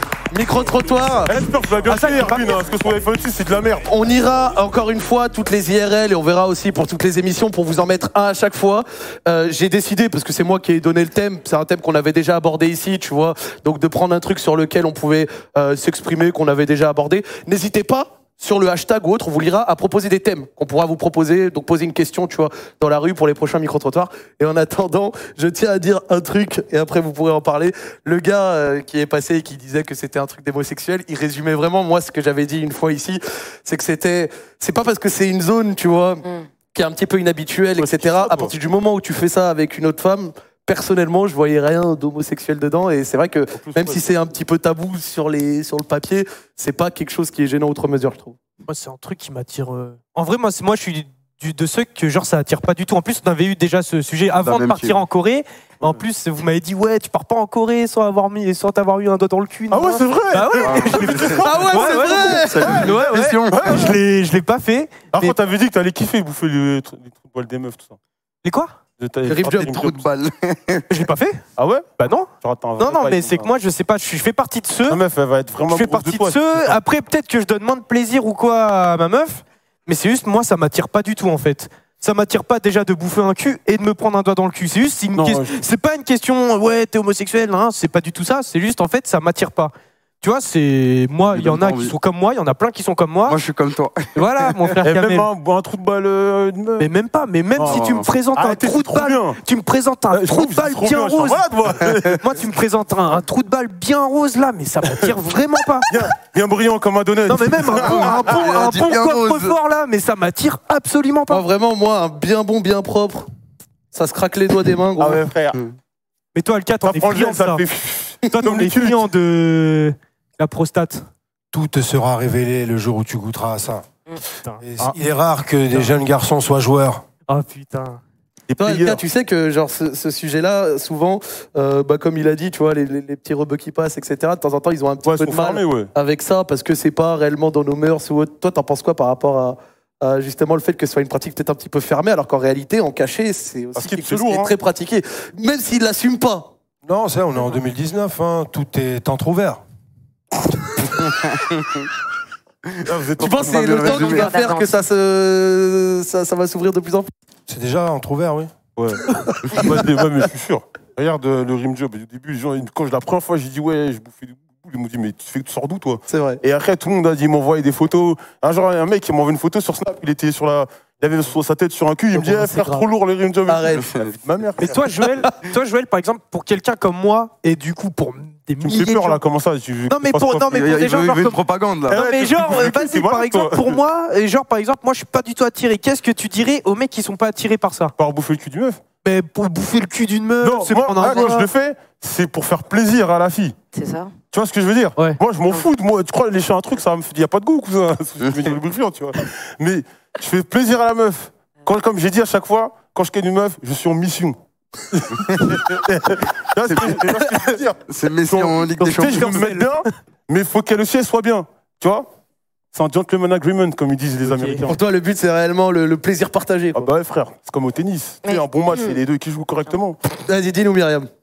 micro-trottoir. bien Ah, fait, Erwin, hein, parce que ce qu'on avait fait au-dessus, c'est de la merde. On ira encore une fois toutes les IRL et on verra aussi pour toutes les émissions pour vous en mettre un à chaque fois. Euh, J'ai décidé parce que c'est moi qui ai donné le thème, c'est un thème qu'on avait déjà abordé ici, tu vois. Donc de prendre un truc sur lequel on pouvait euh, s'exprimer, qu'on avait déjà abordé. N'hésitez pas. Sur le hashtag ou autre, on vous lira à proposer des thèmes qu'on pourra vous proposer, donc poser une question, tu vois, dans la rue pour les prochains micro-trottoirs. Et en attendant, je tiens à dire un truc, et après vous pourrez en parler. Le gars euh, qui est passé et qui disait que c'était un truc d'homosexuel, il résumait vraiment, moi, ce que j'avais dit une fois ici, c'est que c'était. C'est pas parce que c'est une zone, tu vois, qui est un petit peu inhabituelle, etc. À partir du moment où tu fais ça avec une autre femme, personnellement, je voyais rien d'homosexuel dedans. Et c'est vrai que, même si c'est un petit peu tabou sur, les, sur le papier, c'est pas quelque chose qui est gênant outre mesure, je trouve. Moi, c'est un truc qui m'attire. euh, En vrai, moi, c'est- moi je suis du- de ceux que genre ça attire pas du tout. En plus, on avait eu déjà ce sujet Bah, avant de même partir team. en Corée. En plus, vous m'avez dit ouais, tu pars pas en Corée sans avoir mis, sans t'avoir eu un doigt dans le cul. Ah ouais, c'est vrai. Ah ouais, c'est vrai. Ouais, ouais. Mission. Ouais, Je l'ai, je l'ai pas fait. Par contre, t'avais dit que t'allais kiffer bouffer les, les trous de balle des meufs, tout ça. Les quoi Les Rip job. trous de balle. Je l'ai pas fait Ah ouais Bah non. Non, non, mais c'est que moi, je sais pas, je suis- je fais partie de ceux. La meuf, elle va être vraiment Je fais grosse de partie de, toi, ceux. c'est ça. Après, peut-être que je donne moins de plaisir ou quoi à ma meuf, mais c'est juste, moi, ça m'attire pas du tout en fait. Ça m'attire pas déjà de bouffer un cul et de me prendre un doigt dans le cul. C'est juste, c'est une Non, ques- ouais, c'est pas une question, ouais, t'es homosexuel, hein, c'est pas du tout ça. C'est juste, en fait, ça m'attire pas. Tu vois, c'est moi, il y en a qui sont comme moi, il y en a plein qui sont comme moi. Moi, je suis comme toi. Voilà, mon frère Et même hein, Kamel. un, un trou de balle. euh, une meuf. Mais même pas, mais même Oh. si tu me présentes Arrêtez, un trou c'est de trop balle, bien. tu me présentes un Euh, je trou de trouve que balle c'est trop bien bien, je suis en rose. malade, moi. moi, tu me présentes un, un trou de balle bien rose là, mais ça m'attire vraiment pas. Bien brillant comme un donut. Non, mais même un bon, Ah, un bon, Elle a un dit bon bien rose. coffre-fort là, mais ça m'attire absolument pas. Ah, vraiment, moi, un bien bon, bien propre, ça se craque les doigts des mains, gros. Ah ouais, frère. Mais toi, Alka, t'en es Prends le friand gel, ça de ça. fait. Toi, t'en es friand de la prostate. Tout te sera révélé le jour où tu goûteras à ça. Et Ah. c- Mmh. Il est rare que des jeunes garçons soient joueurs. Ah putain. Et Toi, Alka, tu sais que genre ce, ce sujet-là, souvent, euh, bah, comme il a dit, tu vois, les, les- les petits rebeux qui passent, etc. De temps en temps, ils ont un petit peu de sont mal fermés, ouais. avec ça parce que c'est pas réellement dans nos mœurs ou autre. Toi, t'en penses quoi par rapport à, à, justement le fait que ce soit une pratique peut-être un petit peu fermée, alors qu'en réalité, en caché, c'est Ah, aussi quelque c'est chose qui lourd, est hein. très pratiqué, même s'ils l'assument pas. Non, ça, on est en 2019, hein, tout est entrouvert. Ah, Tu penses que c'est le temps qui va faire que ça se, ça, ça va s'ouvrir de plus en plus C'est déjà entrouvert, oui. Ouais. Moi, je l'ai- ouais, mais je suis sûr. Regarde euh, le rim job. Au début, les gens, ils- quand je la première fois, j'ai dit ouais, je bouffais du boule. Ils m'ont dit mais tu fais que tu sors d'où toi C'est vrai. Et après, tout le monde a dit m'envoyer des photos. Un jour, un mec il m'envoie une photo sur Snap. Il était sur la, il avait sur sa tête sur un cul. Il me dit eh, frère trop lourd le rim job. Arrête. Ma mère. Oh, Mais toi, Joël, toi, Joël, par exemple, pour quelqu'un comme moi, et du coup pour des Tu me fais milliers de peur gens là. Comment ça tu- Non mais pense pour, pas- non mais pour des gens genre comme- Non mais genre euh, vas-y, par exemple pour moi et genre par exemple moi je suis pas du tout attiré. Qu'est-ce que tu dirais aux mecs qui sont pas attirés par ça Par bouffer le cul d'une meuf. Mais pour bouffer le cul d'une meuf, Non, se moi, prendre euh, un ah, quand verre. je le fais, c'est pour faire plaisir à la fille. C'est ça. Tu vois ce que je veux dire Moi, je m'en fous. de Moi, tu crois, lécher un truc, ça me fait. Il a pas de goût, cousin. Je me dis le boule filant, tu vois. Mais je fais plaisir à la meuf. Quand, comme j'ai dit à chaque fois, quand je ken une meuf, je suis en mission. Tu vois ce que- tu vois ce que je veux dire C'est Messi en Ligue Donc, des tu sais, je vais me Champions. mettre bien, mais faut qu'elle aussi elle soit bien. Tu vois C'est un gentleman agreement, comme ils disent les Américains. Pour toi, le but, c'est réellement le, le plaisir partagé. Ah bah ouais, frère, c'est comme au tennis. Tu sais, un bon match, Hmm. c'est les deux qui jouent correctement. Vas-y, dis-nous, Myriam.